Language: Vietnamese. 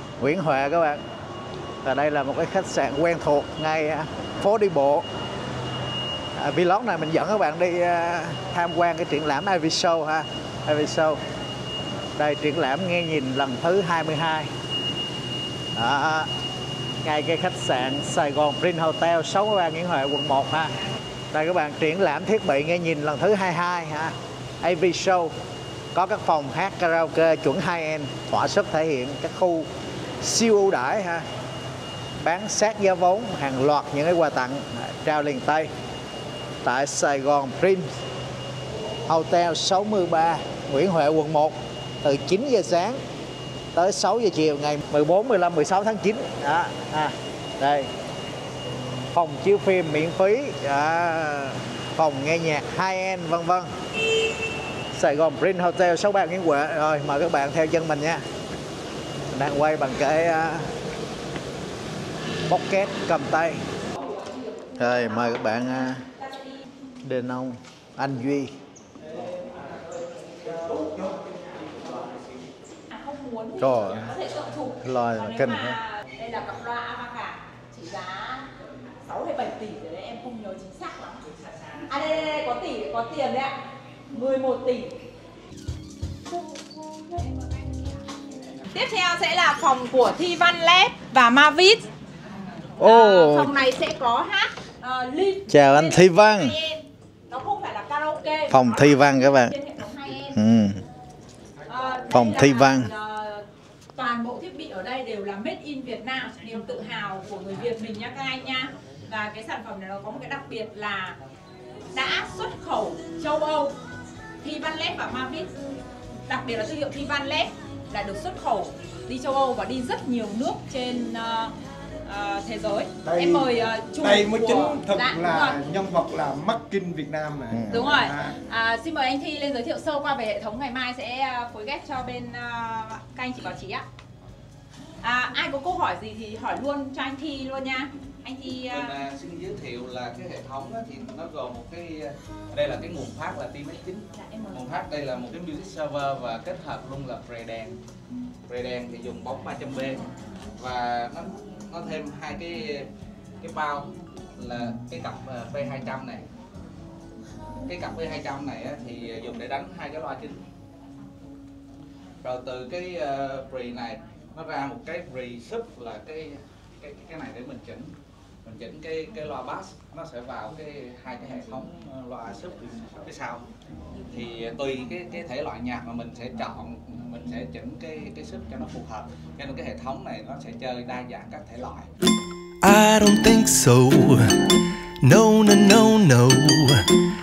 Nguyễn Huệ các bạn. Và đây là một cái khách sạn quen thuộc ngay à, phố đi bộ. À, Vlog này mình dẫn các bạn đi à, tham quan cái triển lãm Ivy Show ha. Ivy Show. Đây triển lãm nghe nhìn lần thứ 22 à, ngay cái khách sạn Sài Gòn Prince Hotel 63 Nguyễn Huệ quận 1 ha đây các bạn triển lãm thiết bị nghe nhìn lần thứ 22 ha AV Show. Có các phòng hát karaoke chuẩn high-end thỏa sức thể hiện các khu siêu ưu đãi ha bán sát giá vốn hàng loạt những cái quà tặng trao liền tay. Tại Sài Gòn Prince Hotel 63 Nguyễn Huệ quận 1 từ 9 giờ sáng tới 6 giờ chiều ngày 14, 15, 16 tháng 9 đó à, đây phòng chiếu phim miễn phí à, phòng nghe nhạc high end vân vân. Sài Gòn Prince Hotel 63 Nguyễn Huệ. Rồi mời các bạn theo chân mình nha. Mình đang quay bằng cái uh, pocket cầm tay. Rồi mời các bạn uh, đến ông anh Duy. Trời chụp Lòi Còn nếu kinh thế. đây là cặp loa Amaca chỉ giá 6 hay 7 tỷ rồi đấy em không nhớ chính xác lắm à đây, đây, đây có tỷ có tiền đấy ạ. 11 tỷ. Tiếp theo sẽ là phòng của Thi Văn Led và Mavis. Ồ, À, Phòng này sẽ có hát uh, Linh Chào anh Thi Văn. Nó không phải là karaoke. Phòng Thi Văn các bạn. ừ. Ờ, Phòng thi văn. ờ, toàn bộ thiết bị ở đây đều là made in Việt Nam. Niềm tự hào của người Việt mình nha các anh nha và cái sản phẩm này nó có một cái đặc biệt là đã xuất khẩu châu Âu Thi Văn Led và Mavis đặc biệt là thương hiệu Thi Văn Led đã được xuất khẩu đi châu Âu và đi rất nhiều nước trên ờ, ờ, thế giới Đây- em mời ờ, chủ đây mới của... chính thực Dạ, là nhân vật là Mắc Kinh Việt Nam này. Ừ. Đúng rồi. À. À, xin mời anh Thi lên giới thiệu sơ qua về hệ thống ngày mai sẽ phối ghép cho bên à, các anh chị báo chí ạ. À, ai có câu hỏi gì thì hỏi luôn cho anh Thi luôn nha. Anh Thi mình à, à, xin giới thiệu là cái hệ thống á, thì nó gồm một cái đây là cái nguồn phát là TMS9 dạ, em mời. nguồn phát đây là một cái music server và kết hợp luôn là pre đèn pre đèn thì dùng bóng 300B và nó nó thêm hai cái cái bao là cái cặp à, P200 này. Cái cặp P200 này á, thì dùng để đánh hai cái loa chính. Rồi từ cái uh, pre này nó ra một cái pre sub là cái cái cái này để mình chỉnh mình chỉnh cái cái loa bass nó sẽ vào cái hai cái hệ thống ờ, loa sub phía sau thì tùy cái cái thể loại nhạc mà mình sẽ chọn mình sẽ chỉnh cái cái sub cho nó phù hợp cho nên cái hệ thống này nó sẽ chơi đa dạng các thể loại I don't think so. No, no, no, no.